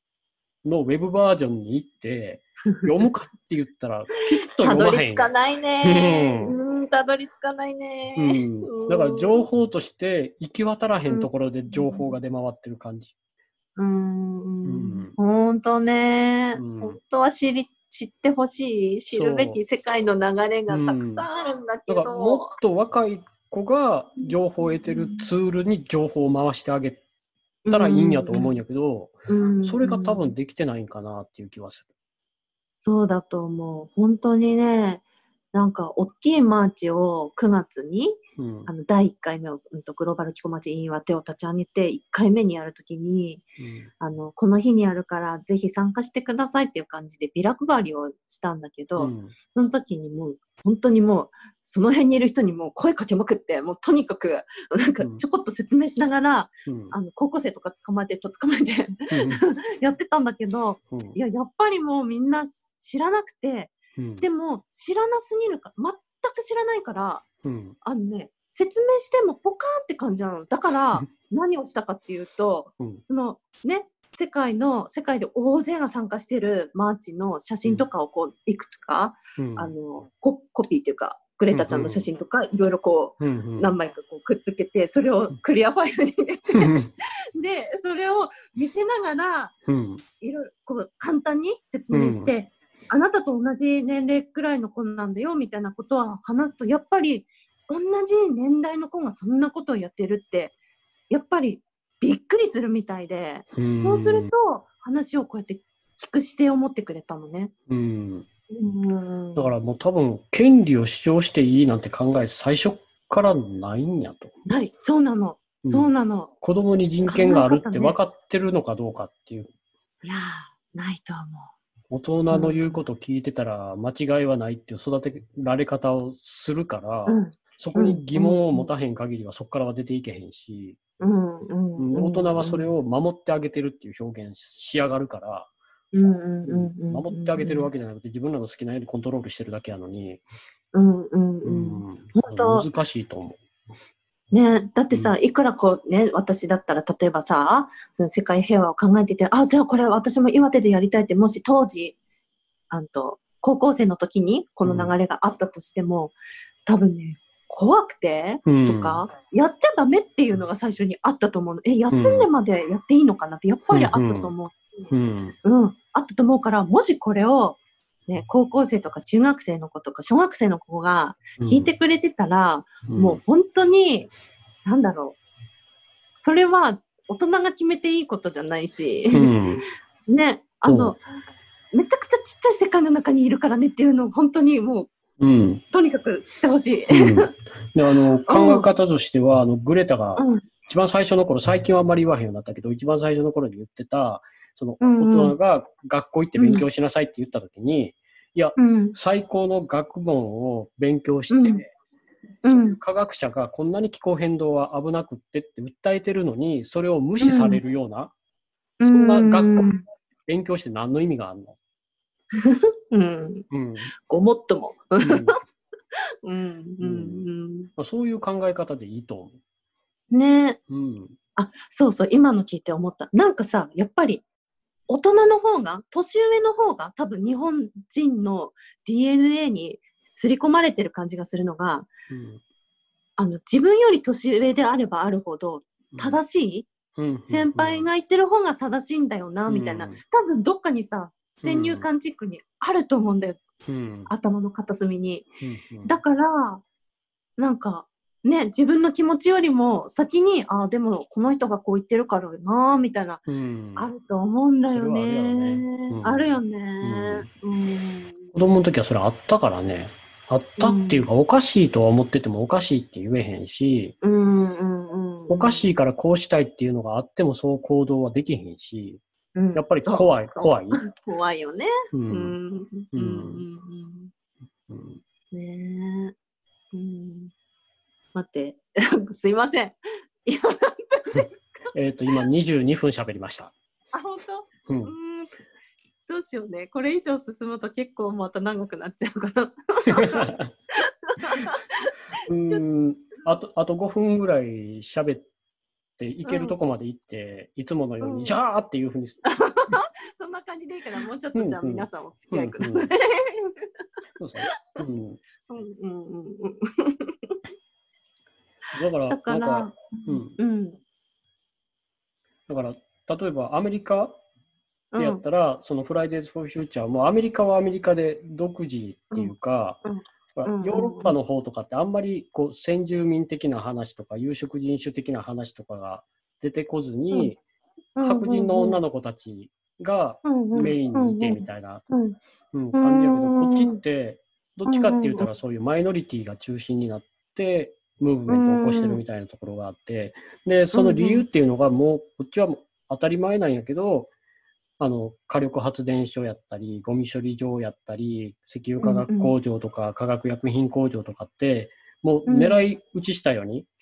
のウェブバージョンに 行って、読むかって言ったら、きったとど読まりへん着。かないね。ううん、たどり着かないねう。ん、だから情報として行き渡らへんところで情報が出回ってる感うじ。んうんほんとね。うん本当は知り、知ってほしい、知るべき世界の流れがたくさんあるんだけだからもど。っと若い子が情報を得てるツールに情報を回してあげたらいいんやと思うんやけど、うんそれが多分できてないんかなっていう気はする。そうだと思う。本当にね、なんか、大きいマーチを9月に、うんあの、第1回目を、うんと、グローバル気候マーチ委員は手を立ち上げて、1回目にやるときに、うんあの、この日にやるから、ぜひ参加してくださいっていう感じで、ビラ配りをしたんだけど、うんその時にもう、本当にもう、その辺にいる人にもう声かけまくって、もうとにかく、なんかうんちょこっと説明しながら、うんあの、高校生とか捕まえて、と捕まえて やってたんだけど、うんいや、やっぱりもうみんな知らなくて、うんでも、知らなすぎるか、全く知らないから、うんあのね、説明してもポカーンって感じなの。だ からうん、何をしたかっていうと、うんそのね、世界の、世界で大勢が参加してるマーチの写真とかをこう、いくつか、うんあのココピーというかグレタちゃんの写真とかいろいろこううんうん何枚かこうくっつけてそれをクリアファイルに 入れてうんでそれを見せながらうんいろいろこう簡単に説明して、あなたと同じ年齢くらいの子なんだよみたいなことは話すとやっぱり同じ年代の子がそんなことをやってるってやっぱりびっくりするみたいで、うんそうすると話をこうやって聞く姿勢を持ってくれたのね。うんうんだからもう多分権利を主張していいなんて考え最初からないんやとない、そうなの。うんそうなの。子供に人権があるっ考えて方ね分かってるのかどうかっていういやー、ないと思大人の言うこと聞いてたら間違いはないっていう育てられ方をするから、う。うん。そこに疑問を持たへん限りはそこからは出ていけへんし、うんうん、うん大人はそれを。を守ってあげてるっていう表現しやがるから、うんうんうんうん。守ってあげてるわけじゃなくて、自分らの好きなようにコントロールしてるだけやのに、うんうんうん。うん本当難しいと思う。ねだってさ、いくらこうね、私だったら例えばさ、その世界平和を考えてて、あ、じゃあこれ私も岩手でやりたいって、もし当時、あんと、高校生の時にこの流れがあったとしても、多分ね、怖くて、うんとか、やっちゃダメっていうのが最初にあったと思うの。え、休んでまでやっていいのかなって、やっぱりあったと思う。うん。うん、あったと思うから、もしこれを、ね、高校生とか中学生の子とか小学生の子が聞いてくれてたら、うんもう本当に、なんだろう。それは大人が決めていいことじゃないし、うん。ね、あの、めちゃくちゃちっちゃい世界の中にいるからねっていうのを本当にもう、うん。とにかく知ってほしい。うんで、あの、考え方としては、あの、グレタが、うん、一番最初の頃、最近はあんまり言わへんようになったけど、一番最初の頃に言ってた、その、うんうん大人が学校行って勉強しなさいって言った時に、いや、うん、最高の学問を勉強して、うんう、そういうん科学者がこんなに気候変動は危なくってって訴えてるのに、それを無視されるような、そんな学校勉強して何の意味があるのうん、うん。ごもっとも。うんまうん、うん、あ、そういう考え方でいいと思うん。ねう。うん。あ、そうそう、今の聞いて思った。なんかさ、やっぱり、大人の方が、年上の方が、多分日本人の DNA に刷り込まれてる感じがするのが、うんあの、自分より年上であればあるほど、し正しい、先輩が言ってる方が正しいんだよな、みたいな。多分どっかにさ、先入観チックにあると思うんだよ、うん頭の片隅に。うんだから、なんか、ね、自分の気持ちよりも先に、ああ、でもこの人がこう言ってるからな、みたいなうんあると思うんだよそれはあるやろねうね。んあるよね。うん。子供の時はそれあったからね。あったっていうか、おかしいとは思っててもおかしいって言えへんし、うんうんうん。おかい。しいからこうしたいっていうのがあってもそう行動はできへんし、うんやっぱりそう怖い、そう 怖い。怖いよね。う。うんん。うんううんんうんうん。ねえ。うん。待って。 すいません。 今、えっと、今22分喋りました。あ、本う。当うんん。どうしようね。これ以上進むと結構また長くなっ ちゃうから。うん。あと、あと5分ぐらい喋って、いけるとこまで行って、いつものよううんに、じゃーっていうふうに、そんな感じでいいから、もうちょっとじゃあうんうん皆さんお付き合いください。そうそううん。うんうんうんうん。だから、だかなんらか、、うんうん。だから、例えばアメリカうでやっん。たら、そのフライデーズ・フォー・フューチャーもアメリカはアメリカで独自っていうか、うんうんほらうんうんヨーロッパの方とかってあんまりこう先住民的な話とか有色人種的な話とかが出てこずに、白人の女の子たちがメインにいてみいたいな、な。うんうん、感じやけど、うんこっちってどっちかって言っうたんうらそういうマイノリティが中心になってムーブメントを起こしてるみたいなところがあって、でその理由っていうのがもうこっちはもう当たり前なんやけどあの火力発電所やったりゴミ処理場やったり石油化学工場とか化学薬品工場とかってもう狙い撃ちしたように